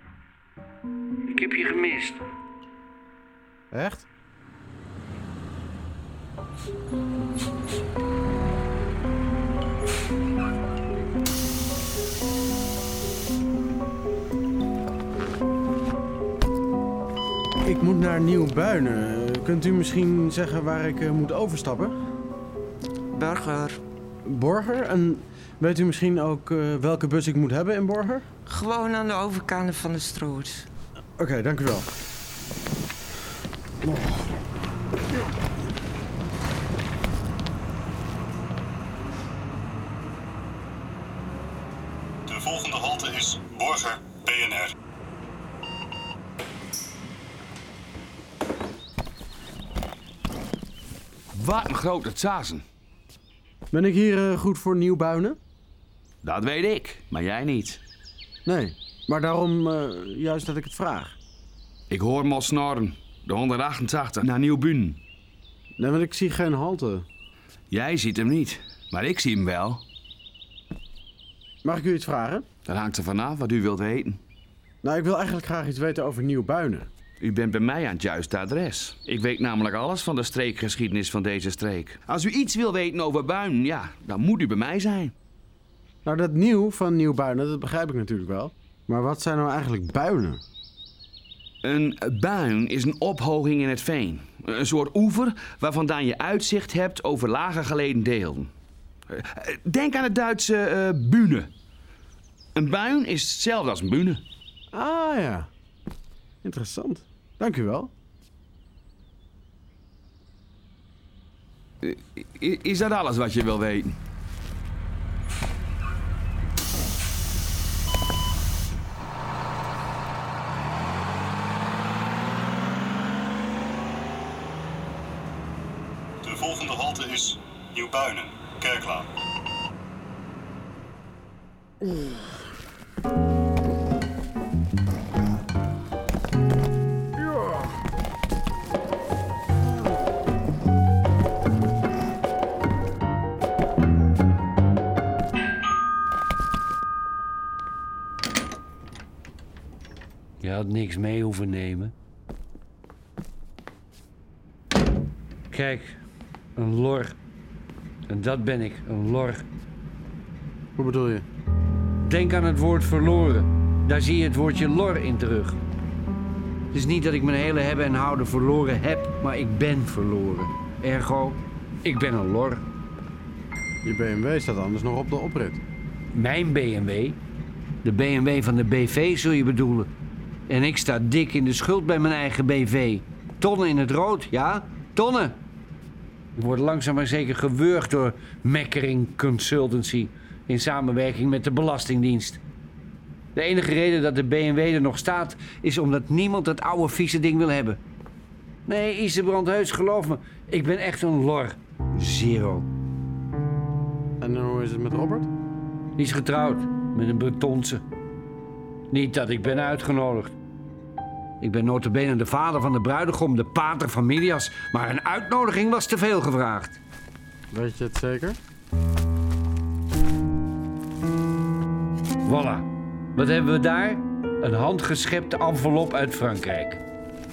Ik heb je gemist. Echt? Ik moet naar Nieuw-Buinen. Kunt u misschien zeggen waar ik eh, moet overstappen? Burger. Borger? En weet u misschien ook eh, welke bus ik moet hebben in Borger? Gewoon aan de overkant van de stroot. Oké, dank u wel. De volgende halte is Borger PNR. Wat een grote tsazen. Ben ik hier eh, goed voor Nieuw-Buinen? Dat weet ik, maar jij niet. Nee, maar daarom eh, juist dat ik het vraag. Ik hoor hem al snorren. De 188 naar Nieuwbun. Nee, want ik zie geen halte. Jij ziet hem niet, maar ik zie hem wel. Mag ik u iets vragen? Dat hangt er vanaf wat u wilt weten. Nou, ik wil eigenlijk graag iets weten over Nieuw-Buinen. U bent bij mij aan het juiste adres. Ik weet namelijk alles van de streekgeschiedenis van deze streek. Als u iets wil weten over Buin, ja, dan moet u bij mij zijn. Nou, dat nieuw van Nieuw-Buinen, dat begrijp ik natuurlijk wel. Maar wat zijn nou eigenlijk buinen? Een buin is een ophoging in het veen. Een soort oever waarvandaan je uitzicht hebt over lager gelegen delen. Eh, Denk aan het Duitse eh bühne. Een buin is hetzelfde als een bühne. Ah ja, interessant. Dank u wel. I- Is dat alles wat je wil weten? De volgende halte is Nieuwbuinen, Kerklaan. Had niks mee hoeven nemen. Kijk, een lor. En dat ben ik, een lor. Hoe bedoel je? Denk aan het woord verloren. Daar zie je het woordje lor in terug. Het is niet dat ik mijn hele hebben en houden verloren heb, maar ik ben verloren. Ergo, ik ben een lor. Je BMW staat anders nog op de oprit. Mijn BMW? De BMW van de BV zul je bedoelen. En ik sta dik in de schuld bij mijn eigen BV. Tonnen in het rood, ja? Tonnen! Ik word langzaam maar zeker gewurgd door Mekkering Consultancy... in samenwerking met de Belastingdienst. De enige reden dat de BMW er nog staat... is omdat niemand dat oude vieze ding wil hebben. Nee, Isebrand Heus, geloof me. Ik ben echt een lor. Zero. En hoe is het met Robert? Die is getrouwd met een Bretonse. Niet dat ik ben uitgenodigd. Ik ben notabene de vader van de bruidegom, de pater familias. Maar een uitnodiging was te veel gevraagd. Weet je het zeker? Voilà. Wat hebben we daar? Een handgeschepte envelop uit Frankrijk.